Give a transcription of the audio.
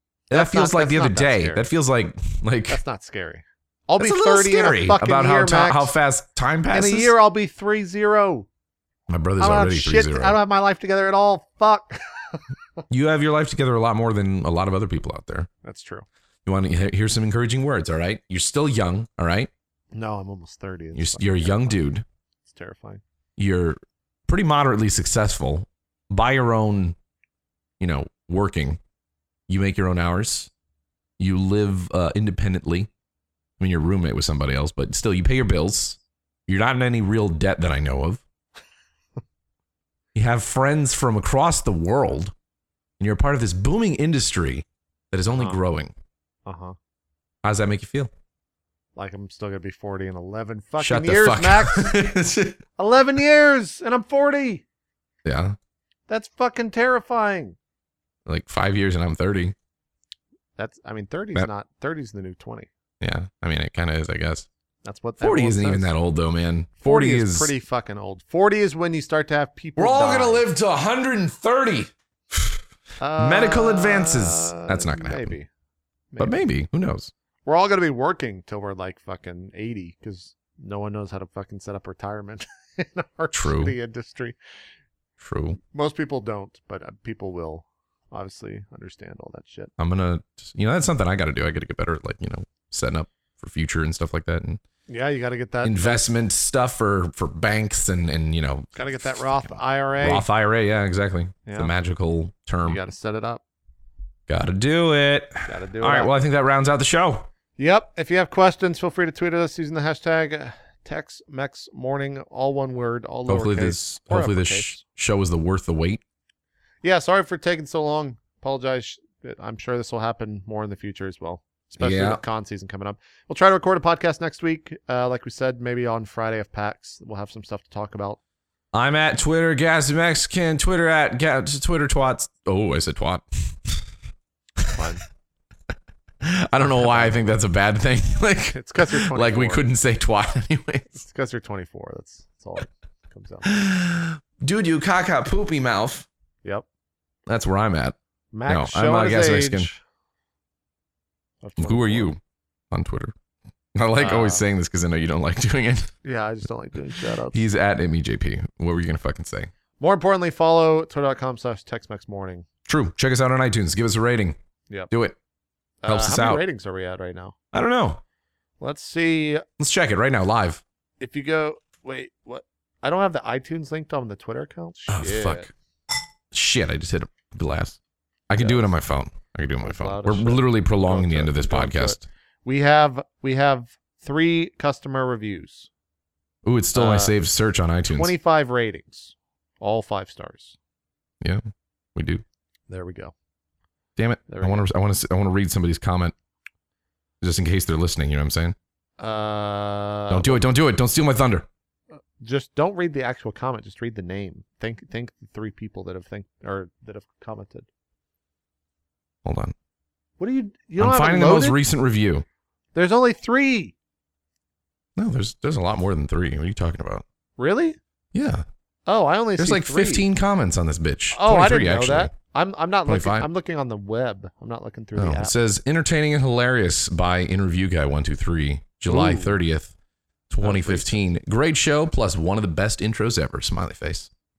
That That's feels not- like the that's other not that day. scary. That feels like like That's not scary. I'll that's a be little 30 scary in a fucking about year, how ti- Max. how fast time passes. in a year, I'll be 3 0. my I brother's don't have already three shit. zero. I don't have my life together at all. Fuck. You have your life together a lot more than a lot of other people out there. That's true. You want to hear some encouraging words, all right? You're still young, all right? No, I'm almost 30. It's You're, fucking you're a young terrifying. dude. It's terrifying. You're pretty moderately successful by your own, you know, working. You make your own hours. You live uh, independently. I mean, you're a roommate with somebody else, but still, you pay your bills. You're not in any real debt that I know of. you have friends from across the world, and you're a part of this booming industry that is only Uh-huh. growing. Uh huh. How does that make you feel? Like I'm still going to be 40 in 11 fucking Shut the years, fuck Max. up. 11 years, and I'm 40. yeah, That's fucking terrifying. like five years, and I'm thirty. That's I mean 30's That- not 30's the new 20. Yeah, I mean, it kind of is, I guess. That's what that 40 one isn't even says. that old though, man. 40 is, pretty fucking old. 40 is when you start to have people. We're all die. gonna live to 130, Uh, medical advances. That's not gonna happen. maybe. but maybe who knows? We're all going to be working till we're like fucking 80 because no one knows how to fucking set up retirement in our True. shitty industry. True. Most people don't, but uh, people will obviously understand all that shit. I'm gonna, you know, that's something I got to do. I got to get better at like you know setting up for future and stuff like that, and Yeah, you got to get that. investment stuff for for banks and and you know Got to get that Roth IRA. Roth IRA. Yeah, exactly. Yeah. The magical term. You got to set it up. got to do it. Got to do it. All right. up. Well, I think that rounds out the show. Yep. If you have questions, feel free to tweet at us using the hashtag TexMex Morning, all one word, all hopefully lowercase. this or hopefully this uppercase. sh- show is the worth the wait. Yeah, sorry for taking so long. Apologize. I'm sure this will happen more in the future as well, especially Yeah. with con season coming up. We'll try to record a podcast next week. Uh, like we said, maybe on Friday of PAX, we'll have some stuff to talk about. I'm at Twitter, Gas Mexican. Twitter at ga- Twitter twats. Oh, I said twat. Fine. I don't know why I think that's a bad thing. like It's 'cause you're 24. like we couldn't say twat anyways. It's because you're 24. That's that's all it comes out. Dude, you caca poopy mouth. Yep. That's where I'm at. Max No, I'm showing not a his gas age Mexican. of Who 24. are you on Twitter? I like always Uh, saying this because I know you don't like doing it. Yeah, I just don't like doing shout outs. He's at MEJP. What were you gonna fucking say? More importantly, follow twitter.com slash texmexmorning. True. Check us out on iTunes. Give us a rating. Yep. Do it. Helps Uh, how us many out. ratings are we at right now? I don't know. Let's see Let's check it right now, live. if you go. Wait, what? I don't have the iTunes linked on the Twitter account. Oh Shit. fuck! Shit! I just hit a glass. I could do it on my phone. I could do it on my That's phone. loud We're as shit. literally prolonging Don't the do end it. of this Don't do it. podcast. We have we have three customer reviews, Ooh, it's still my Uh, saved search on iTunes. twenty five ratings, all five stars. We do. There we go. Damn it! There I we want to. I want to. I want to read somebody's comment, just in case they're listening. You know what I'm saying? Uh, don't do it! Don't do it! Don't steal my thunder. just don't read the actual comment. Just read the name. Thank thank the three people that have think or that have commented. Hold on. What are you? You don't I'm have it finding the most loaded? recent review. There's only three. No, there's there's a lot more than three. What are you talking about? Really? Yeah, Oh, I only there's see like three. 15 comments on this bitch. Oh, I 23, didn't know actually. that. I'm I'm not looking. 25. I'm looking on the web. I'm not looking through Oh, the app. it says entertaining and hilarious by in review guy one two three July Ooh. thirtieth, twenty fifteen. Great show plus one of the best intros ever. Smiley face